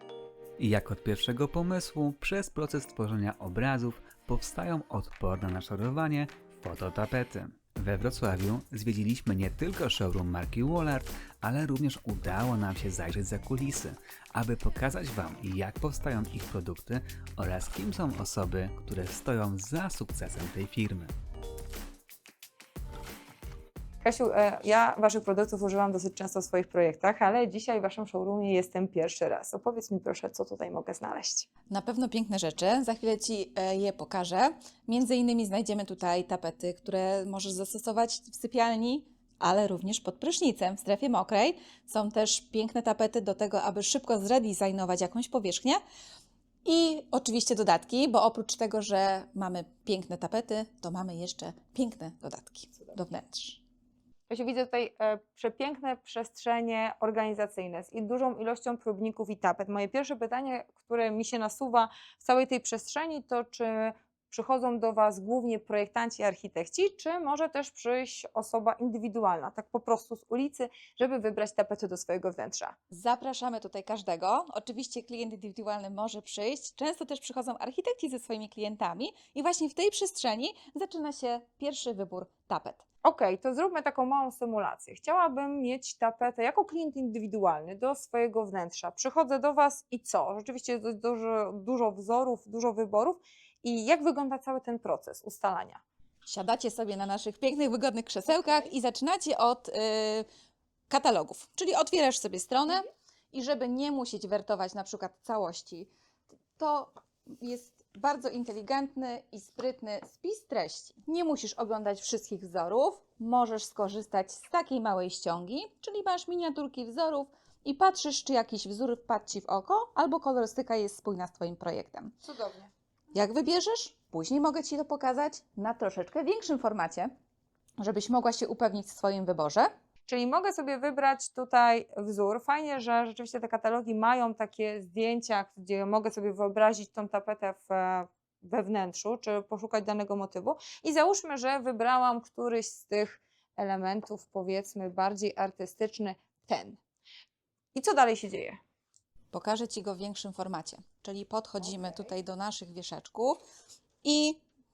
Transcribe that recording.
Jak od pierwszego pomysłu, przez proces tworzenia obrazów powstają odporne na szorowanie fototapety. We Wrocławiu zwiedziliśmy nie tylko showroom marki Wallart, ale również udało nam się zajrzeć za kulisy, aby pokazać Wam, jak powstają ich produkty oraz kim są osoby, które stoją za sukcesem tej firmy. Kasiu, e, ja Waszych produktów używam dosyć często w swoich projektach, ale dzisiaj w Waszym showroomie jestem pierwszy raz. Opowiedz mi proszę, co tutaj mogę znaleźć. Na pewno piękne rzeczy, za chwilę Ci e, je pokażę. Między innymi znajdziemy tutaj tapety, które możesz zastosować w sypialni, ale również pod prysznicem w strefie mokrej. Są też piękne tapety do tego, aby szybko zredesignować jakąś powierzchnię. I oczywiście dodatki, bo oprócz tego, że mamy piękne tapety, to mamy jeszcze piękne dodatki do wnętrz. Kasiu, widzę tutaj e, przepiękne przestrzenie organizacyjne z i dużą ilością próbników i tapet. Moje pierwsze pytanie, które mi się nasuwa w całej tej przestrzeni, to czy przychodzą do Was głównie projektanci i architekci, czy może też przyjść osoba indywidualna, tak po prostu z ulicy, żeby wybrać tapety do swojego wnętrza? Zapraszamy tutaj każdego. Oczywiście klient indywidualny może przyjść. Często też przychodzą architekci ze swoimi klientami i właśnie w tej przestrzeni zaczyna się pierwszy wybór tapet. Okej, to zróbmy taką małą symulację. Chciałabym mieć tapetę jako klient indywidualny do swojego wnętrza. Przychodzę do Was i co? Rzeczywiście jest dużo, dużo wzorów, dużo wyborów. I jak wygląda cały ten proces ustalania? Siadacie sobie na naszych pięknych, wygodnych krzesełkach i zaczynacie od y, katalogów. Czyli otwierasz sobie stronę i żeby nie musieć wertować na przykład całości, to jest bardzo inteligentny i sprytny spis treści. Nie musisz oglądać wszystkich wzorów, możesz skorzystać z takiej małej ściągi, czyli masz miniaturki wzorów i patrzysz, czy jakiś wzór wpadł Ci w oko, albo kolorystyka jest spójna z Twoim projektem. Cudownie. Jak wybierzesz, później mogę Ci to pokazać na troszeczkę większym formacie, żebyś mogła się upewnić w swoim wyborze. Czyli mogę sobie wybrać tutaj wzór. Fajnie, że rzeczywiście te katalogi mają takie zdjęcia, gdzie mogę sobie wyobrazić tą tapetę w, we wnętrzu, czy poszukać danego motywu. I załóżmy, że wybrałam któryś z tych elementów, powiedzmy, bardziej artystyczny, ten. I co dalej się dzieje? Pokażę Ci go w większym formacie, czyli podchodzimy tutaj do naszych wieszaczków i